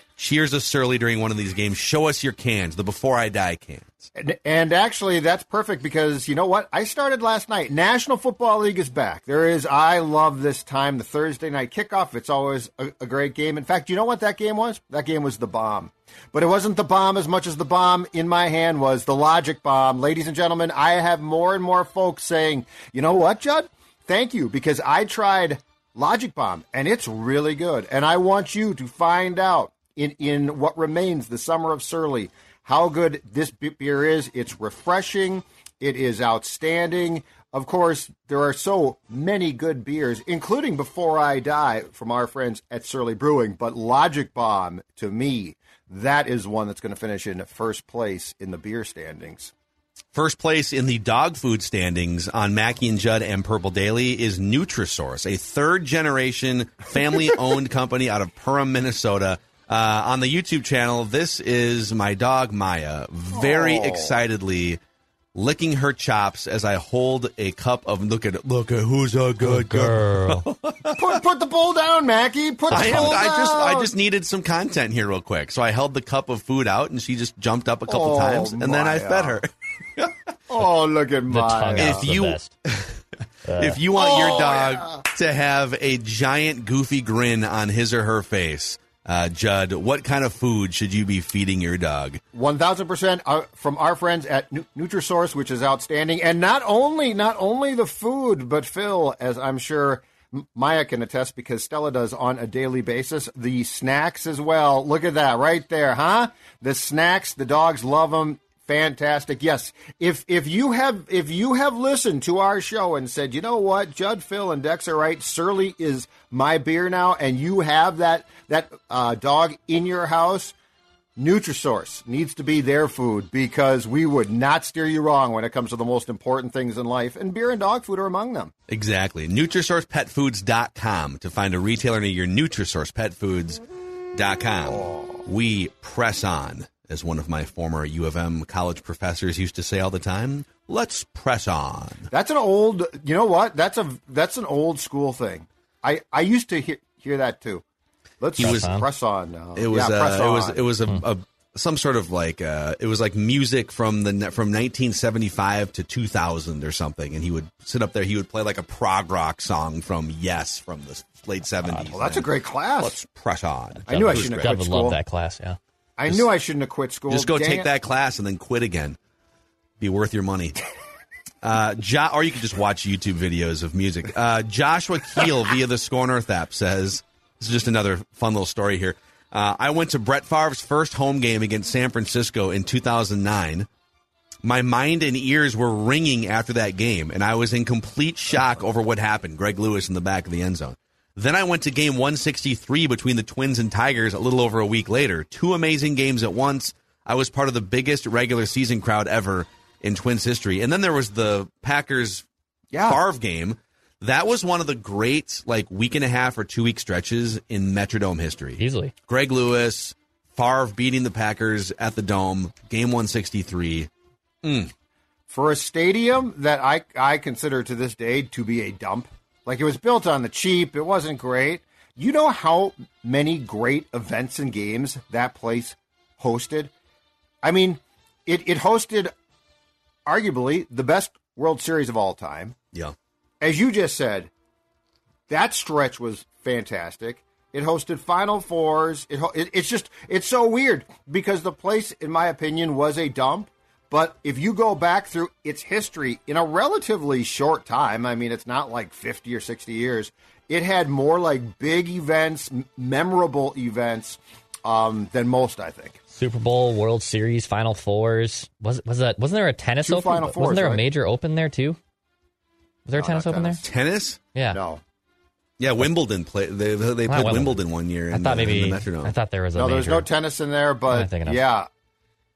Cheers to Surly during one of these games. Show us your cans, the Before I Die cans. And, and, actually, that's perfect because you know what? I started last night. National Football League is back. There is, I love this time, the Thursday night kickoff. It's always a, a great game. In fact, you know what that game was? That game was the bomb. But it wasn't the bomb as much as the bomb in my hand was the logic bomb. Ladies and gentlemen, I have more and more folks saying, you know what, Judd? Thank you because I tried Logic Bomb and it's really good. And I want you to find out in, in what remains the summer of Surly how good this beer is. It's refreshing. It is outstanding. of course, there are so many good beers, including Before I Die from our friends at Surly Brewing. But Logic Bomb, to me, that is one that's going to finish in first place in the beer standings. First place in the dog food standings on Mackey and Judd and Purple Daily is Nutrisource, a third generation family owned company out of Perham, Minnesota. Uh, on the YouTube channel, this is my dog Maya, very Oh. excitedly licking her chops as I hold a cup of look at look at who's a good girl. Girl. Put put the bowl down, Mackey. Put the I, bowl I down. just I just needed some content here real quick, so I held the cup of food out, and she just jumped up a couple Oh, times, and then I fed her. Oh, look at The Maya. If out the you- best. if you want your Oh, dog to have a giant goofy grin on his or her face, uh, Judd, what kind of food should you be feeding your dog? One thousand percent uh, from our friends at Nutrisource, which is outstanding, and not only not only the food, but Phil, as I'm sure Maya can attest, because Stella does on a daily basis, the snacks as well. Look at that right there, huh? The snacks, the dogs love them. Fantastic. Yes. If if you have if you have listened to our show and said, you know what, Judd, Phil, and Dex are right, Surly is my beer now, and you have that that uh, dog in your house, Nutrisource needs to be their food because we would not steer you wrong when it comes to the most important things in life, and beer and dog food are among them. Exactly. NutrisourcePetFoods.com to find a retailer near you. NutrisourcePetFoods.com. We press on, as one of my former U of M college professors used to say all the time. Let's press on. That's an old, you know what? That's a that's an old school thing. I I used to hear hear that too. Let's He was- press on now. It was yeah, press uh, it was on. it was a, a some sort of like uh, it was like music from the from 1975 to 2000 or something, and he would sit up there. He would play like a prog rock song from Yes from the late 70s. Well, that's a great class. Let's press on. I knew I shouldn't have Judd quit would that class. Yeah. I knew I shouldn't have quit school. Just go Dang take it. that class and then quit again. Be worth your money. Uh, jo- or you could just watch YouTube videos of music. Uh, Joshua Keel via the Score North app says this is just another fun little story here. Uh, I went to Brett Favre's first home game against San Francisco in 2009. My mind and ears were ringing after that game, and I was in complete shock over what happened. Greg Lewis in the back of the end zone. Then I went to game 163 between the Twins and Tigers a little over a week later. Two amazing games at once. I was part of the biggest regular season crowd ever in Twins history. And then there was the Packers Yeah. Favre game. That was one of the great like week and a half or two week stretches in Metrodome history. Easily. Greg Lewis, Favre beating the Packers at the Dome, game 163. Mm. for a stadium that I I consider to this day to be a dump. Like it was built on the cheap, it wasn't great. You know how many great events and games that place hosted? I mean, it, it hosted arguably the best World Series of all time. Yeah. As you just said, that stretch was fantastic. It hosted Final Fours. It, it, it's just it's so weird because the place, in my opinion, was a dump. But if you go back through its history in a relatively short time, I mean, it's not like fifty or sixty years. It had more like big events, memorable events um, than most. I think. Super Bowl, World Series, Final Fours. Was was that? Wasn't there a tennis Two open? Final wasn't there a right? major open there too? Was there a No, tennis open tennis. Tennis? Yeah. No, Yeah, Wimbledon play. They they played Wimbledon. Wimbledon one year. In I thought the, in maybe. the Metrodome. I thought there was a no, major. there's no tennis in there. What am I But thinking of? yeah,